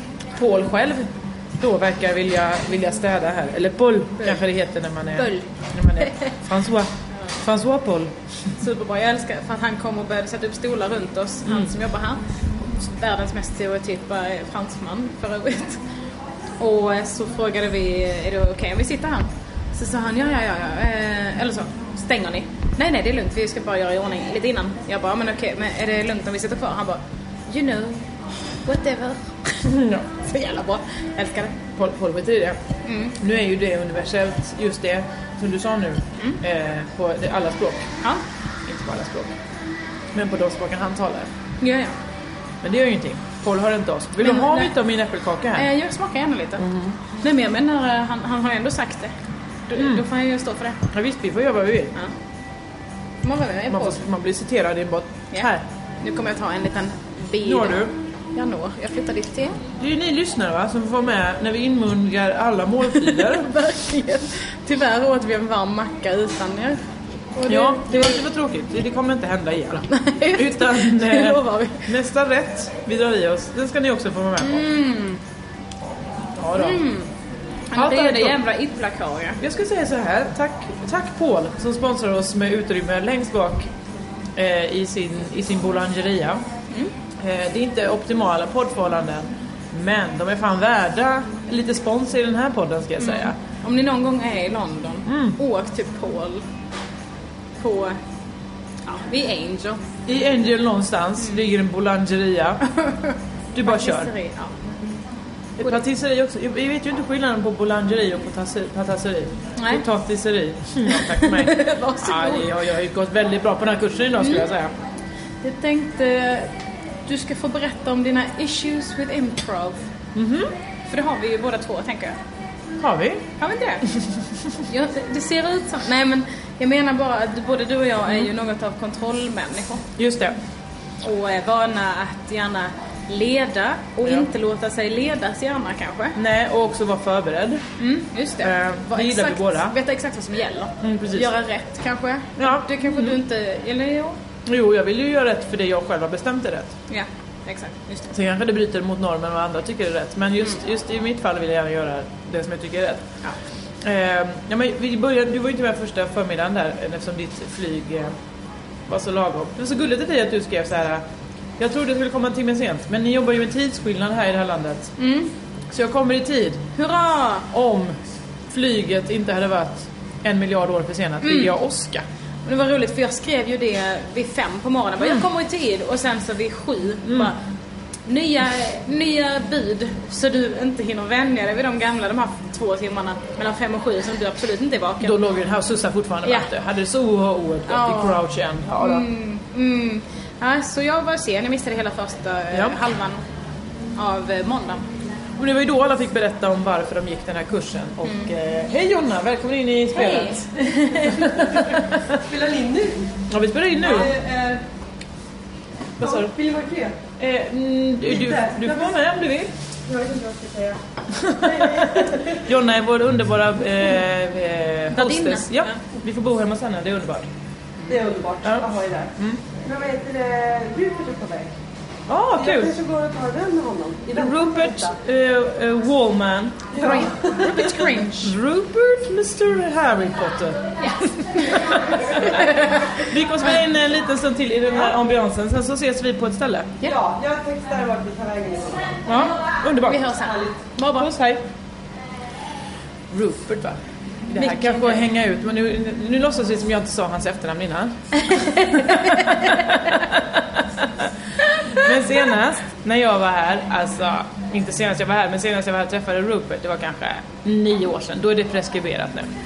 Paul själv då verkar vilja, vilja städa här. Eller Paul kanske det heter när man är... Bull. När man är François. François Paul. Superbra, jag älskar för att han kom och började sätta upp stolar runt oss, han som jobbar här. Världens mest stereotypa eh, fransman för övrigt. Och eh, så frågade vi, är det okej om vi sitter här? Så sa han, ja ja ja, ja. Eh, eller så, stänger ni? Nej nej det är lugnt, vi ska bara göra i ordning lite innan. Jag bara, men okej, men är det lugnt om vi sitter kvar? Han bara, you know, whatever. Ja. Så jävla bra, älskar det. Paul, Paul vet du det? Nu är ju det universellt, just det som du sa nu, eh, på det- alla språk. Ja, Inte på alla språk. Men på de språken han talar. ja ja. Men det gör ju ingenting. Paul hör inte oss. Vill Men- du ha nej. lite av min äppelkaka här? Eh, jag smakar gärna lite. Nej men jag menar, eh, han, han har ändå sagt det. Då, då får han ju stå för det. Ja, visst, vi får göra vad vi vill. Man, var med Man, på. får, man blir citerad i en bot. Ja. Här, Nu kommer jag ta en liten bil. når du. Jag når. Jag flyttar dit till. Det är ju ni lyssnare va, som får vara med när vi inmundigar alla måltider. Verkligen. Tyvärr åt vi en varm macka utan er. Och det- ja, det var, det var tråkigt. Det kommer inte hända igen. Utan eh, det lovar vi. nästa rätt vi drar i oss, den ska ni också få vara med på. Ja, då. Men Mm. det är ju tack det då. jävla Ippla-korgen. Jag skulle säga så här, tack, tack Paul som sponsrar oss med utrymme längst bak eh, i sin, i sin boulangeria. Mm. Eh, det är inte optimala poddförhållanden, men de är fan värda lite spons i den här podden ska jag säga. Om ni någon gång är i London, Mm. åk till Paul. På... Ja, vi är Angel. I Angel någonstans Mm. ligger en boulangeria. Du bara kör. Pisseri, Ja. Ett patisserie också. Jag jag vet ju inte skillnaden på boulangeri och potassi- patasseri. Nej. Potatisseri. Mm, tack för mig. Varsågod. Mm. Aj, jag, jag har ju gått väldigt bra på den här kursen idag skulle jag säga. Jag tänkte du ska få berätta om dina issues with improv. Mhm. För det har vi ju båda två, tänker jag. Har vi? Har vi inte det? ja, det- det ser ut som... Nej men jag menar bara att du- både du Mm. och jag är ju något av kontrollmänniskor. Just det. Och är vana att gärna leda och Ja. inte låta sig ledas gärna kanske. Nej, och också vara förberedd. Mm, just det. Eh, Vara det gillar vi exakt, båda. Veta exakt vad som gäller. Mm, precis. Mm. Göra rätt kanske. Ja. Det kanske du inte... Eller jo. Jo, jag vill ju göra rätt för det jag själv har bestämt är rätt. Ja, exakt. Just det. Sen kanske det bryter mot normen och vad andra tycker är rätt. Men just, just i mitt fall vill jag gärna göra det som jag tycker är rätt. Ja. Eh, ja, men vi började, du var ju inte med första förmiddagen där eh, eftersom ditt flyg eh, var så lagom. Det var så gulligt av dig att du skrev så här. eh, Jag trodde jag skulle komma en timme sent, men ni jobbar ju med tidsskillnad här i det här landet. Så jag kommer i tid. Hurra! Om flyget inte hade varit en miljard år försenat, vill jag åska. Men det var roligt för jag skrev ju det vid fem på morgonen. Bara, Mm. Jag kommer i tid och sen så vid sju bara, nya, nya bud så du inte hinner vänja dig vid de gamla de här två timmarna mellan fem och sju som du absolut inte är vaken. Då låg ju den här Sussa fortfarande Ja. borta. Hade det så oerhört gott Ja. i Crouch End. Ja, då. Mm. Ja, så jag var sen, jag missade hela första eh, Ja. halvan av eh, måndagen. Och det var ju då alla fick berätta om varför de gick den här kursen. Och Mm. eh, hej Jonna, välkommen in i spelet. Spelar in nu? Ja, vi spelar in nu. Eh, Vad sa du? Vill du vara med? Eh, mm, du, du, du får vara med om du vill. Jag vet inte vad jag ska säga. Jonna är vår underbara eh, eh, hostess. Värdinna. Ja, vi får bo hemma hos henne, det är underbart. Det är underbart Ja. att ha er där. Men vad heter det? Rupert är på väg. Ja, ah, Jag kul! kanske går och tar en vän med honom. I väntan på Rupert detta. eh, eh, Wallman. Ja. Rupert Cringe. Rupert Mr Harry Potter. vi kommer spela in en liten stund till i den här ambiansen, sen så ses vi på ett ställe. ja, jag textar vart vi tar vägen. imorgon. Ja, underbart. Vi hörs sen. Bra, bra. Puss, hej. Rupert va? Det här Vilken kan gå att hänga ut, men nu, nu, nu låtsas vi som jag inte sa hans efternamn innan. men senast när jag var här, alltså inte senast jag var här, men senast jag var här och träffade Rupert, det var kanske nio år sedan, då är det preskriberat nu.